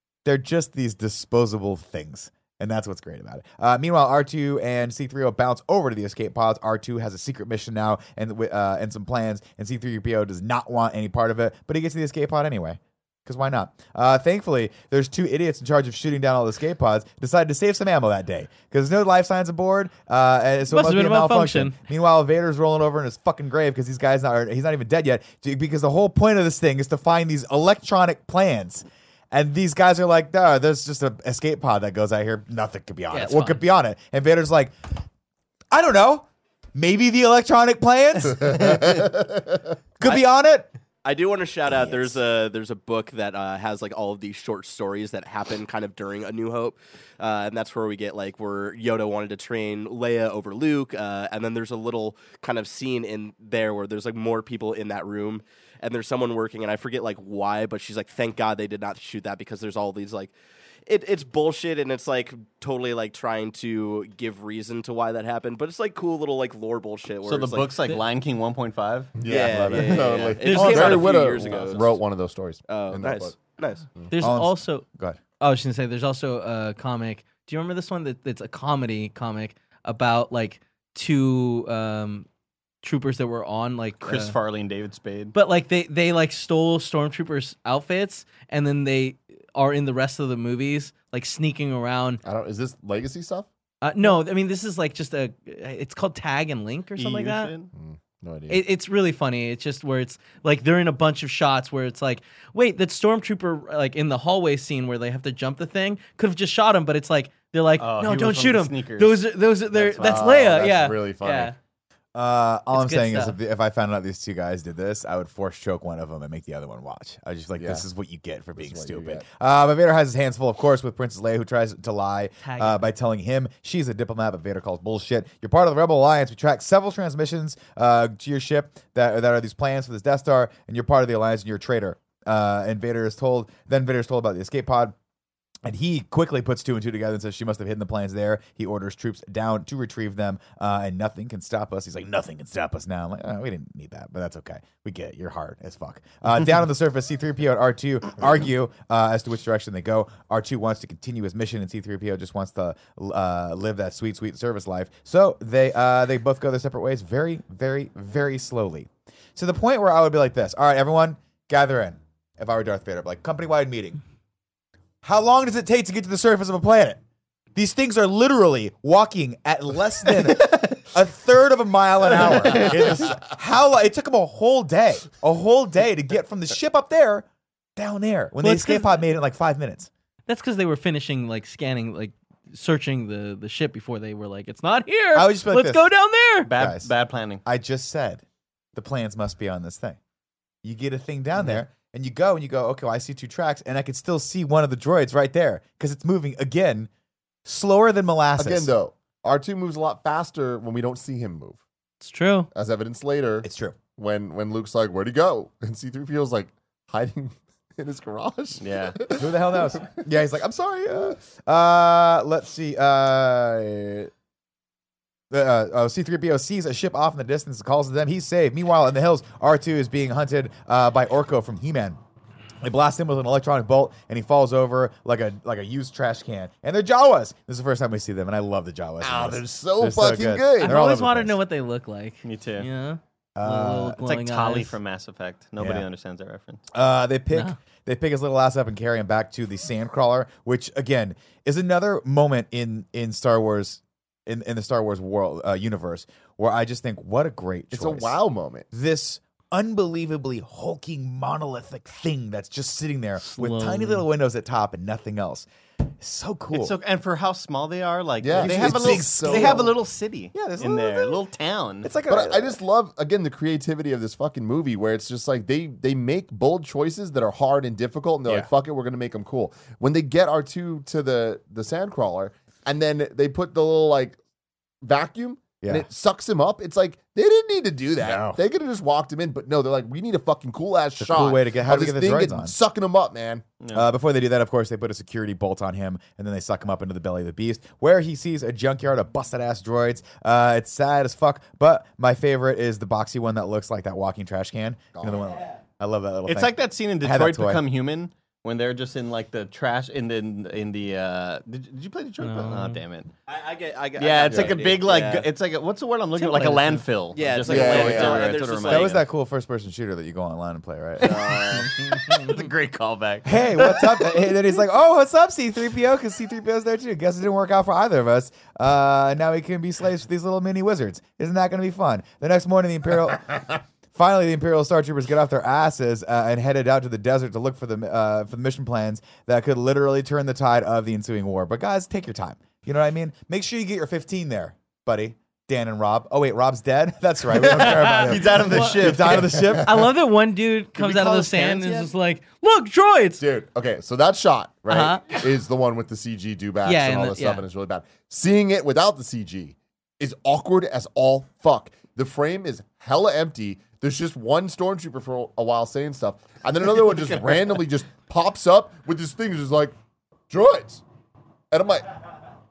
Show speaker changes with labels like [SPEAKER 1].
[SPEAKER 1] They're just these disposable things. And that's what's great about it. Uh, meanwhile, R2 and C3O bounce over to the escape pods. R2 has a secret mission now and wi- uh, and some plans, and C3PO does not want any part of it, but he gets to the escape pod anyway. Because why not? Uh, thankfully, there's two idiots in charge of shooting down all the escape pods decided to save some ammo that day because there's no life signs aboard, uh, and so it must
[SPEAKER 2] Must have
[SPEAKER 1] be
[SPEAKER 2] been
[SPEAKER 1] a
[SPEAKER 2] a malfunction.
[SPEAKER 1] malfunction. Meanwhile, Vader's rolling over in his fucking grave because these guys not or he's not even dead yet. d- Because the whole point of this thing is to find these electronic plans. And these guys are like, no, there's just an escape pod that goes out here. Nothing could be on
[SPEAKER 2] Yeah,
[SPEAKER 1] it.
[SPEAKER 2] it's
[SPEAKER 1] What
[SPEAKER 2] fine.
[SPEAKER 1] could be on it? And Vader's like, I don't know. Maybe the electronic plans could be on it.
[SPEAKER 3] I do want to shout out. There's a there's a book that uh, has like all of these short stories that happen kind of during A New Hope, uh, and that's where we get like where Yoda wanted to train Leia over Luke, uh, and then there's a little kind of scene in there where there's like more people in that room, and there's someone working, and I forget like why, but she's like, thank God they did not shoot that because there's all these like it, it's bullshit and it's like totally like trying to give reason to why that happened, but it's like cool little like lore bullshit. Where
[SPEAKER 4] So the
[SPEAKER 3] it's, like,
[SPEAKER 4] book's like Lion King 1.5.
[SPEAKER 3] Yeah,
[SPEAKER 5] love
[SPEAKER 3] yeah,
[SPEAKER 5] it.
[SPEAKER 3] yeah, yeah.
[SPEAKER 5] Totally.
[SPEAKER 3] It just
[SPEAKER 2] Oh,
[SPEAKER 3] came out
[SPEAKER 5] Barry
[SPEAKER 3] a few
[SPEAKER 5] Widow
[SPEAKER 3] years ago.
[SPEAKER 5] wrote one of those stories.
[SPEAKER 3] Oh,
[SPEAKER 5] in that
[SPEAKER 3] nice,
[SPEAKER 5] book.
[SPEAKER 3] nice.
[SPEAKER 2] There's
[SPEAKER 1] Oh, I'm s-
[SPEAKER 2] also
[SPEAKER 1] Go ahead.
[SPEAKER 2] I was gonna say there's also a comic. Do you remember this one that that's a comedy comic about like two um troopers that were on like
[SPEAKER 4] Chris
[SPEAKER 2] uh,
[SPEAKER 4] Farley and David Spade.
[SPEAKER 2] But like they they like stole stormtroopers' outfits and then they are in the rest of the movies like sneaking around.
[SPEAKER 5] I don't. Is this legacy stuff?
[SPEAKER 2] Uh, no, I mean this is like just a it's called Tag and Link or something like
[SPEAKER 4] EU
[SPEAKER 2] that.
[SPEAKER 4] shit?
[SPEAKER 5] No idea.
[SPEAKER 2] It, it's really funny. It's just where it's like they're in a bunch of shots where it's like, wait, that stormtrooper like in the hallway scene where they have to jump the thing could have just shot him, but it's like they're like,
[SPEAKER 4] Oh, he
[SPEAKER 2] no,
[SPEAKER 4] was
[SPEAKER 2] don't
[SPEAKER 4] on
[SPEAKER 2] shoot
[SPEAKER 4] the
[SPEAKER 2] him.
[SPEAKER 4] sneakers.
[SPEAKER 2] Those are those are they're,
[SPEAKER 4] That's
[SPEAKER 2] that's,
[SPEAKER 5] Oh,
[SPEAKER 2] Leia.
[SPEAKER 5] that's
[SPEAKER 2] yeah,
[SPEAKER 5] really funny.
[SPEAKER 2] Yeah.
[SPEAKER 1] Uh, all
[SPEAKER 2] It's
[SPEAKER 1] I'm
[SPEAKER 2] good
[SPEAKER 1] saying
[SPEAKER 2] stuff.
[SPEAKER 1] is, if, if I found out these two guys did this, I would force choke one of them and make the other one watch. I was just like,
[SPEAKER 5] Yeah.
[SPEAKER 1] this is what you get for being
[SPEAKER 5] is what you
[SPEAKER 1] stupid.
[SPEAKER 5] get.
[SPEAKER 1] Uh, but Vader has his hands full, of course, with Princess Leia, who tries to lie
[SPEAKER 2] Tag
[SPEAKER 1] uh,
[SPEAKER 2] him.
[SPEAKER 1] by telling him she's a diplomat, but Vader calls bullshit. You're part of the Rebel Alliance. We track several transmissions uh, to your ship that, that are these plans for this Death Star, and you're part of the Alliance and you're a traitor. Uh, and Vader is told, then Vader is told about the escape pod. And he quickly puts two and two together and says she must have hidden the plans there. He orders troops down to retrieve them, uh, and nothing can stop us. He's like, nothing can stop us now. I'm like, oh, we didn't need that, but that's okay. We get it. You're hard as fuck. Uh, down on the surface, C3PO and R2 argue uh, as to which direction they go. R2 wants to continue his mission, and C3PO just wants to uh, live that sweet, sweet service life. So they uh, they both go their separate ways very, very, very slowly. To the point where I would be like this: All right, everyone, gather in. If I were Darth Vader, like company wide meeting. How long does it take to get to the surface of a planet? These things are literally walking at less than a third of a mile an hour. It is- how long? It took them a whole day, a whole day to get from the ship up there down there. When
[SPEAKER 2] Well,
[SPEAKER 1] the
[SPEAKER 2] it's 'cause-
[SPEAKER 1] escape pod made it in like five minutes.
[SPEAKER 2] That's because they were finishing like scanning like searching the the ship before they were like, it's not here.
[SPEAKER 1] I would just be like
[SPEAKER 2] Let's
[SPEAKER 1] this.
[SPEAKER 2] go down there.
[SPEAKER 4] Bad,
[SPEAKER 1] Guys.
[SPEAKER 4] bad planning.
[SPEAKER 1] I just said the plans must be on this thing. You get a thing down there and you go and you go, okay, well, I see two tracks and I can still see one of the droids right there because it's moving again slower than molasses.
[SPEAKER 5] Again, though, R two moves a lot faster when we don't see him move,
[SPEAKER 2] It's true.
[SPEAKER 5] as evidenced later
[SPEAKER 1] It's true.
[SPEAKER 5] when when Luke's like, "Where'd he go?" and C three PO's like hiding in his garage.
[SPEAKER 4] Yeah.
[SPEAKER 1] Who the hell knows? yeah, he's like, I'm sorry. Uh, uh, let's see. Uh, uh, oh, C3PO sees a ship off in the distance and calls to them. He's saved. Meanwhile, in the hills, R2 is being hunted uh, by Orko from He Man. They blast him with an electronic bolt, and he falls over like a like a used trash can. And they're Jawas. This is the first time we see them, and I love the Jawas. in
[SPEAKER 5] Ah,
[SPEAKER 1] this.
[SPEAKER 5] they're so
[SPEAKER 1] They're so
[SPEAKER 5] fucking
[SPEAKER 1] good.
[SPEAKER 5] good.
[SPEAKER 2] I've
[SPEAKER 1] They're all
[SPEAKER 2] always
[SPEAKER 1] over the
[SPEAKER 2] wanted to
[SPEAKER 1] place.
[SPEAKER 2] know what they look like.
[SPEAKER 4] Me too.
[SPEAKER 2] Yeah.
[SPEAKER 1] Uh,
[SPEAKER 4] It's like Tali from Mass Effect. Nobody
[SPEAKER 1] Yeah.
[SPEAKER 4] understands that reference.
[SPEAKER 1] Uh, they pick
[SPEAKER 2] No.
[SPEAKER 1] they pick his little ass up and carry him back to the Sandcrawler, which again is another moment in in Star Wars in in the Star Wars world uh, universe where I just think what a great choice.
[SPEAKER 5] It's a wow moment.
[SPEAKER 1] This unbelievably hulking monolithic thing that's just sitting there with tiny
[SPEAKER 2] Slowly.
[SPEAKER 1] little windows at top and nothing else. So cool.
[SPEAKER 4] It's so, and for how small they are, like
[SPEAKER 5] Yeah. It's
[SPEAKER 4] they have a
[SPEAKER 5] big
[SPEAKER 4] little,
[SPEAKER 1] scale.
[SPEAKER 4] they have a little city.
[SPEAKER 1] Yeah, there's a
[SPEAKER 4] in
[SPEAKER 1] little
[SPEAKER 4] there, a
[SPEAKER 1] thing.
[SPEAKER 4] little town.
[SPEAKER 1] it's like a,
[SPEAKER 5] But I, I just love again the creativity of this fucking movie where it's just like they they make bold choices that are hard and difficult, and they're
[SPEAKER 1] Yeah.
[SPEAKER 5] like, "Fuck it, we're gonna make them cool." When they get R two to the the sandcrawler, and then they put the little like vacuum. And
[SPEAKER 1] Yeah.
[SPEAKER 5] it sucks him up. It's like they didn't need to do that.
[SPEAKER 1] No.
[SPEAKER 5] They could have just walked him in, but no, they're like, we need a fucking cool ass
[SPEAKER 1] a
[SPEAKER 5] shot.
[SPEAKER 1] cool way to get- how
[SPEAKER 5] of
[SPEAKER 1] do we
[SPEAKER 5] this
[SPEAKER 1] get the
[SPEAKER 5] thing
[SPEAKER 1] droids
[SPEAKER 5] getting-
[SPEAKER 1] on?
[SPEAKER 5] sucking him up, man.
[SPEAKER 1] Uh, before they do that, of course, they put a security bolt on him and then they suck him up into the belly of the beast, where he sees a junkyard of busted ass droids. Uh, it's sad as fuck, but my favorite is the boxy one that looks like that walking trash can. You know the one- I love that little
[SPEAKER 4] It's
[SPEAKER 1] thing.
[SPEAKER 4] like that scene in
[SPEAKER 1] I had that toy.
[SPEAKER 4] Detroit Become Human when they're just in like the trash in the in the. Uh, did, did you play Detroit? Become- Oh,
[SPEAKER 2] No.
[SPEAKER 4] damn it!
[SPEAKER 3] I, I get, I get. I
[SPEAKER 4] Yeah,
[SPEAKER 3] got
[SPEAKER 4] it's
[SPEAKER 3] the
[SPEAKER 4] like a
[SPEAKER 3] idea.
[SPEAKER 4] big like
[SPEAKER 3] Yeah.
[SPEAKER 4] it's like a, what's the word I'm looking at? Like a
[SPEAKER 2] Template.
[SPEAKER 4] landfill.
[SPEAKER 3] Yeah, it's
[SPEAKER 4] Just
[SPEAKER 3] like
[SPEAKER 5] a
[SPEAKER 4] yeah,
[SPEAKER 5] landfill,
[SPEAKER 4] yeah,
[SPEAKER 5] and
[SPEAKER 4] yeah.
[SPEAKER 3] there's
[SPEAKER 4] That's what it
[SPEAKER 3] just,
[SPEAKER 4] reminded
[SPEAKER 1] that
[SPEAKER 4] me
[SPEAKER 1] was
[SPEAKER 4] of.
[SPEAKER 1] that cool first person shooter that you go online and play, right?
[SPEAKER 3] Um,
[SPEAKER 4] That's a great callback.
[SPEAKER 1] hey, what's up? And then he's like, oh, what's up, C3PO? Because C3PO's there too. Guess it didn't work out for either of us. Uh, now we can be slaves to these little mini wizards. Isn't that going to be fun? The next morning, the Imperial. Finally, the Imperial Star Troopers get off their asses uh, and headed out to the desert to look for the uh, for the mission plans that could literally turn the tide of the ensuing war. But guys, take your time. You know what I mean? Make sure you get your 15 there, buddy. Dan and Rob. Oh wait, Rob's dead. That's right. We don't care about him.
[SPEAKER 4] He's out of the
[SPEAKER 2] What?
[SPEAKER 4] ship.
[SPEAKER 1] He's out of the ship.
[SPEAKER 2] I love that one dude comes
[SPEAKER 4] we
[SPEAKER 2] out
[SPEAKER 4] call
[SPEAKER 2] of the
[SPEAKER 4] his
[SPEAKER 2] sand
[SPEAKER 4] parents
[SPEAKER 2] and is
[SPEAKER 4] yet?
[SPEAKER 2] just like, look, droids.
[SPEAKER 5] Dude, okay, so that shot, right,
[SPEAKER 2] Uh-huh.
[SPEAKER 5] is the one with the CG do backs
[SPEAKER 2] Yeah,
[SPEAKER 5] and,
[SPEAKER 2] and
[SPEAKER 5] all
[SPEAKER 2] the-
[SPEAKER 5] this stuff,
[SPEAKER 2] yeah.
[SPEAKER 5] and it's really bad. Seeing it without the CG is awkward as all fuck. The frame is hella empty. There's just one stormtrooper for a while saying stuff, and then another one just randomly just pops up with this thing, just like, droids. And I'm like,